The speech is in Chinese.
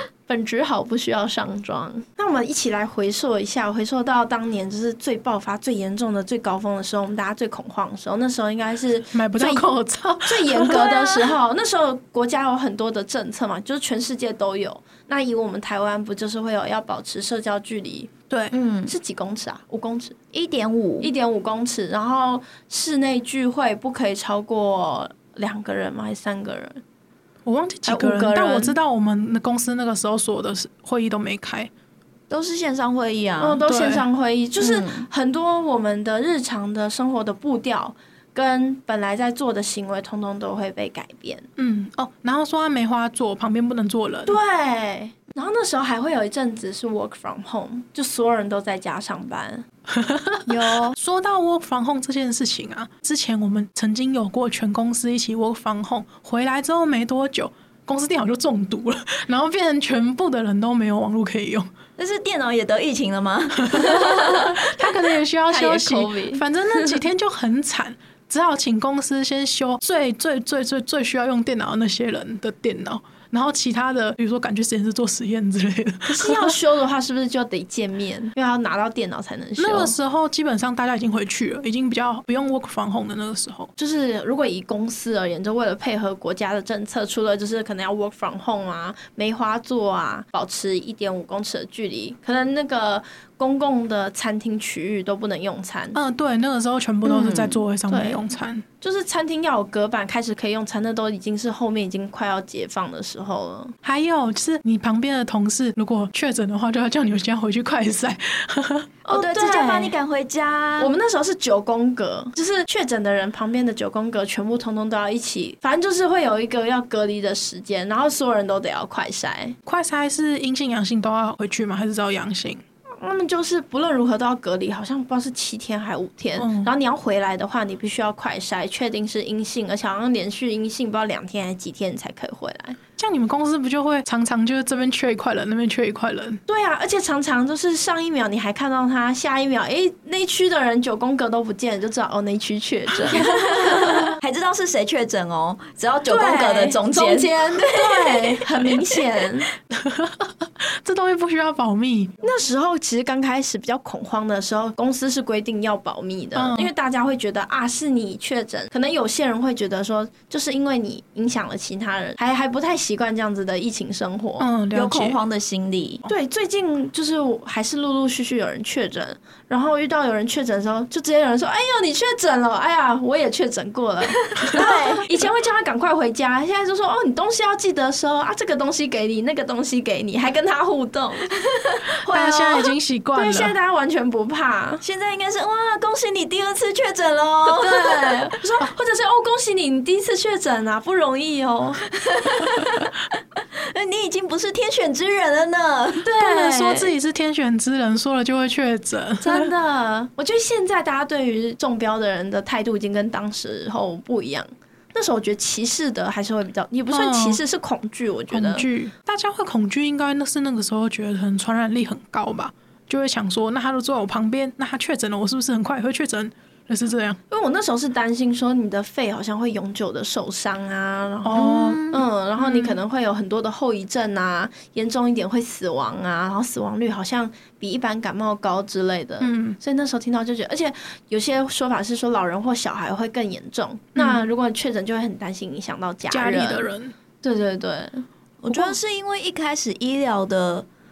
本质好，不需要上妆。那我们一起来回溯一下，回溯到当年就是最爆发、最严重的、最高峰的时候，我们大家最恐慌的时候，那时候应该是买不到口罩，最严格的时候。 那时候国家有很多的政策嘛，就是全世界都有。那以我们台湾不就是会有要保持社交距离对，嗯，是几公尺啊？五公尺，一点五一，点五公尺。然后室内聚会不可以超过两个人吗？还是三个人？我忘记几个人，还有五个人但我知道我们公司那个时候所有的会议都没开。都是线上会议啊。嗯，都对线上会议，就是嗯很多我们的日常的生活的步调跟本来在做的行为，通通都会被改变。嗯，哦，然后说他梅花座旁边不能坐人，对，然后那时候还会有一阵子是 work from home，就所有人都在家上班。 有，说到 work from home 这件事情啊，之前我们曾经有过全公司一起 work from home，回来之后没多久，公司电脑就中毒了，然后变成全部的人都没有网络可以用， 但是电脑也得疫情了吗？他可能也需要休息他也 COVID，反正那几天就很惨。只好请公司先修最最最最最需要用电脑的那些人的电脑，然后其他的，比如说赶去实验室做实验之类 的。可是要修的话，是不是就得见面？因为要拿到电脑才能修。那个时候基本上大家已经回去了，已经比较不用 work from home 的那个时候。就是如果以公司而言，就为了配合国家的政策，除了就是可能要 work from home 啊、梅花座啊，保持一点五公尺的距离，可能那个公共的餐厅区域都不能用餐，嗯，对，那个时候全部都是在嗯座位上面对用餐。就是餐厅要有隔板，开始可以用餐，那都已经是后面已经快要解放的时候了。还有就是，你旁边的同事如果确诊的话，就要叫你先回去快筛。 哦，对，对直接把你赶回家。我们那时候是九宫格，就是确诊的人旁边的九宫格全部通通都要一起，反正就是会有一个要隔离的时间，然后所有人都得要快筛。快筛是阴性、阳性都要回去吗？还是只要阳性？他们就是不论如何都要隔离，好像不知道是七天还五天。嗯然后你要回来的话，你必须要快筛，确定是阴性，而且好像连续阴性，不知道两天还是几天你才可以回来。像你们公司不就会常常就是这边缺一块人，那边缺一块人？对啊，而且常常就是上一秒你还看到他，下一秒诶那一区的人九宫格都不见了，就知道哦那一区确诊。还知道是谁确诊哦，只要九宫格的中间。中间对，很明 显。这东西不需要保密，那时候其实刚开始比较恐慌的时候，公司是规定要保密的，嗯因为大家会觉得啊是你确诊，可能有些人会觉得说，就是因为你影响了其他人，还还不太习惯这样子的疫情生活。嗯，了有解恐。慌的心理，对，最近就是我还是陆陆续续有人确诊，然后遇到有人确诊的时候，就直接有人说：“哎呦，你确诊了！哎呀，我也确诊过了。” 对，以前会叫他赶快回家，现在就说：“哦，你东西要记得收啊，这个东西给你，那个东西给你，还跟他互 动。会大家现在已哦。经习”惯啊对，现在了。大家完全不怕。现在应该是哇，恭喜你第二次确诊喽！对，我说或者是哦，恭喜你，你第一次确诊啊，不容易哦。 你已经不是天选之人了呢。 对，不能说自己是天选之人，说了就会确诊。真的，我觉得现在大家对于中标的人的态度已经跟当时候不一样。那时候我觉得歧视的还是会比较，也不算歧视，是恐惧。我觉嗯恐得惧，大家会恐惧，应该那是那个时候觉得可能传染力很高吧，就会想说，那他都坐在我旁边，那他确诊了，我是不是很快也会确诊？类似这样。因为我那时候是担心说你的肺好像会永久的受伤啊，然后、哦，嗯，然后你可能会有很多的后遗症啊，严重一点会死亡啊，然后死亡率好像比一般感冒高之类的。嗯，所以那时候听到就觉得，而且有些说法是说老人或小孩会更严重。那如果确诊，就会很担心影响到嗯家家里人。的人对对对，我觉得是因为一开始医疗的